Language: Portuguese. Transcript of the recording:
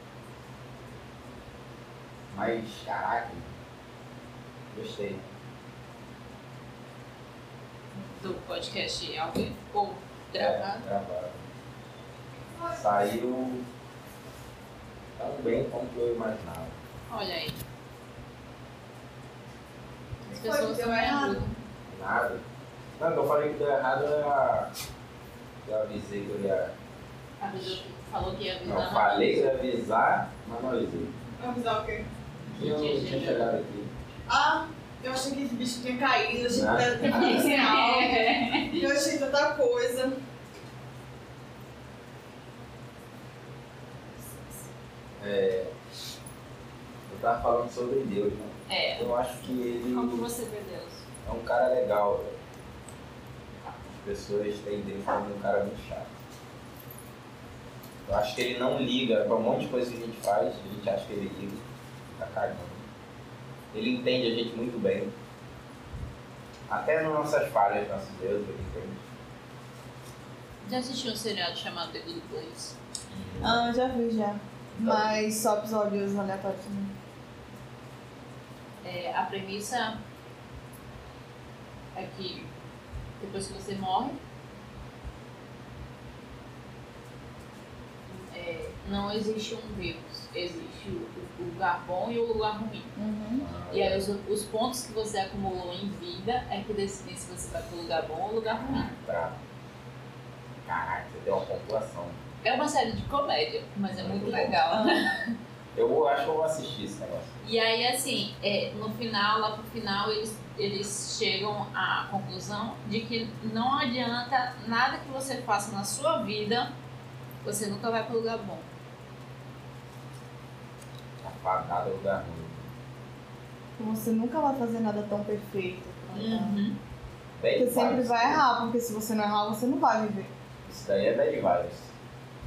Mas, caraca. Gostei. Do podcast ao vivo ou É, gravado? gravado. Saiu tão bem quanto eu imaginava. Olha aí. As Foi, pessoas deu também errado. ajudam. Nada. Não, que eu falei que deu errado, eu, ia- eu avisei que eu ia. Avisou que falou que ia avisar. Não, na- falei né? que eu ia avisar, mas não avisei. Vai avisar o quê? E eu não tinha chegado aqui. Ah, eu achei que esse bicho tinha caído, achei Ah. que era tava sem algo. Eu achei tanta coisa. É, eu tava falando sobre Deus, né? É. Eu acho que ele Como você vê Deus? é um cara legal. velho. As pessoas têm Deus como um cara muito chato. Eu acho que ele não liga pra um monte de coisa que a gente faz, a gente acha que ele liga, tá cagando. Ele entende a gente muito bem. Até nas nossas falhas, nosso Deus, ele entende. Já assistiu um seriado chamado The Good Place? Ah, já vi já. Mas só episódios aleatórios né? também. É, a premissa é que depois que você morre, é, não existe um Deus, existe o, o lugar bom e o lugar ruim. Uhum. E aí os, os pontos que você acumulou em vida é que decidem se você vai pro lugar bom ou lugar ruim. Pra... Caraca, você deu uma pontuação. É uma série de comédia, mas é muito Muito bom. legal. Eu acho que eu vou assistir esse negócio. E aí, assim, é, no final, lá pro final, eles, eles chegam à conclusão de que não adianta nada que você faça na sua vida, você nunca vai pro lugar bom. Tá patada ou da ruim. Então Você nunca vai fazer nada tão perfeito. tá ligado? Uhum. Bad Você sempre vibes. vai errar, porque se você não errar, você não vai viver. Isso daí é bad vibes.